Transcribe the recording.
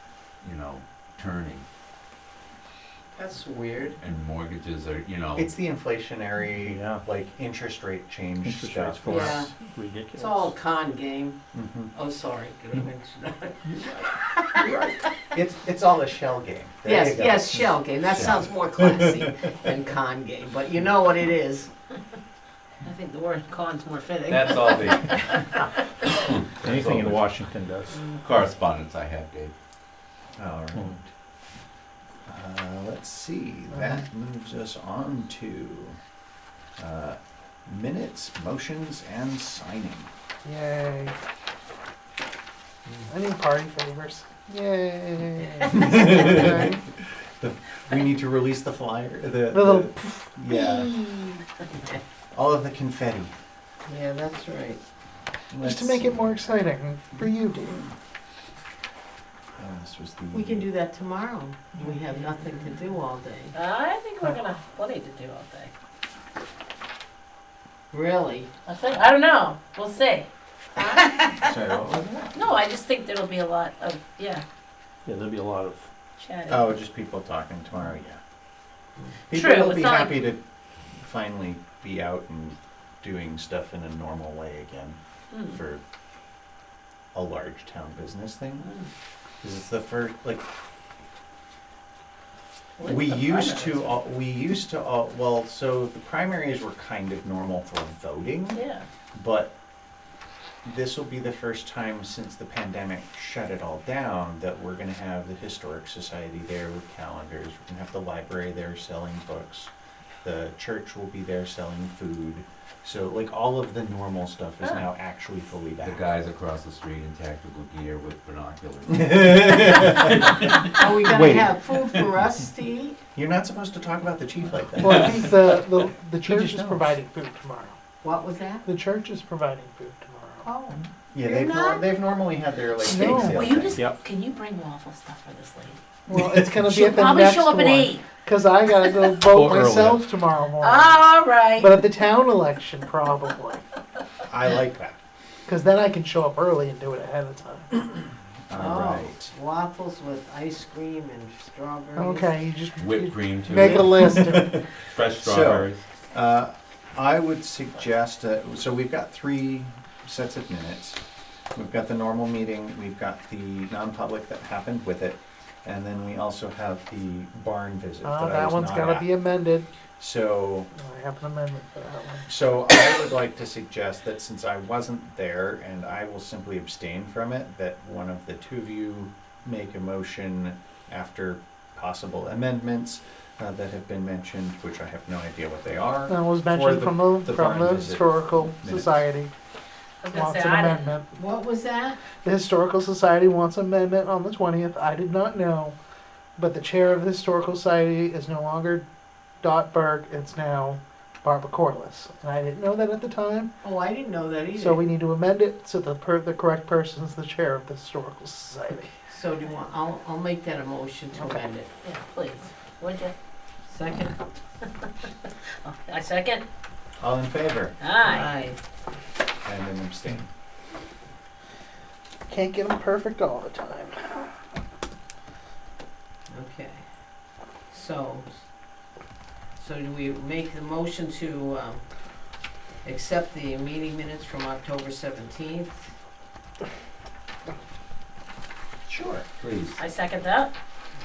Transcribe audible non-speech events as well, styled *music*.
you know, turning That's weird. and mortgages are, you know, It's the inflationary, Yeah. like interest rate change Interest rates stuff. for Yeah. us, ridiculous. It's all con game. *laughs* Mhm. Oh, sorry. Did I mention that? It's it's all a shell game. There you Yes, go. yes, shell game. That sounds more classy than con game, but you know what it is. I think the word con's more fitting. that's all the Anything in all. Washington does. correspondence I have, Dave. All right. Mm. Uh, let's see. That moves us on to uh, minutes, motions, and signing. Yay. I need party favors. Yay. Mm. Okay. We need to release the flyer. The, The little yeah. All of the confetti. Yeah, that's right. Just to make it more exciting for you, Dave. Oh, this was the. We can do that tomorrow. We have nothing to do all day. I think we're gonna have plenty to do all day. Really? I think I don't know. We'll see. Sorry, what was *laughs* that? No, I just think there'll be a lot of yeah Yeah, there'll be a lot of, chatting. Oh, just people talking tomorrow. Yeah. People True, will it's be not like- happy to finally be out and doing stuff in a normal way again Hmm. for a large town business thing. Hmm. Because it's the first like When's we the used to primaries? all, we used to all well so the primaries were kind of normal for voting Yeah. but this will be the first time since the pandemic shut it all down that we're going to have the historic society there with calendars we're going to have the library there selling books the church will be there selling food so like all of the normal stuff is Oh. Ah. now actually fully back The guys across the street in tactical gear with binoculars. Oh, Are we gonna Wait. have food *laughs* for us to eat? you're not supposed to talk about the chief like that Well, I think the, the, the church just is knows. providing food tomorrow. What was that? The church is providing food tomorrow. Oh, yeah You're they've, nor- not? they've normally had their like No. bake sale Will you thing. just Yep. can you bring waffle stuff for this lady? Well, it's gonna be She'll at the probably next show up one. at eight. Cause I gotta *laughs* go Or vote earlier. myself tomorrow morning. All right. But at the town election, probably. i like that Cause then I can show up early and do it ahead of time. all Oh, right Waffles with ice cream and strawberries. Okay, you just you Whipped cream too. make a *laughs* list. Oh, Fresh So- strawberries. Uh, I would suggest, uh, so we've got three sets of minutes. We've got the normal meeting, we've got the non-public that happened with it, and then we also have the barn visit. Uh, I that was one's not gotta at. be amended. So, I have an amendment for that one. so I would like to suggest that since I wasn't there and I will simply abstain from it, that one of the two of you make a motion after possible amendments uh, that have been mentioned, which I have no idea what they are. That was the- mentioned from the, the from barn the visit Historical minutes. Society I was gonna wants say an I didn't. amendment. What was that? The Historical Society wants amendment on the twentieth. I did not know, but the chair of the Historical Society is no longer Dot Berg. It's now Barbara Corliss, and I didn't know that at the time. Oh, I didn't know that either. So we need to amend it so the per, the correct person is the chair of the Historical Society. So do you want, I'll, I'll make that a motion to Okay. amend it. Yeah, please. Would you? Second? *laughs* I second. All in favor? Aye. And an abstain. Can't get them perfect all the time. Okay. So, so do we make the motion to, um, accept the meeting minutes from October seventeenth? Sure. Please. I second that.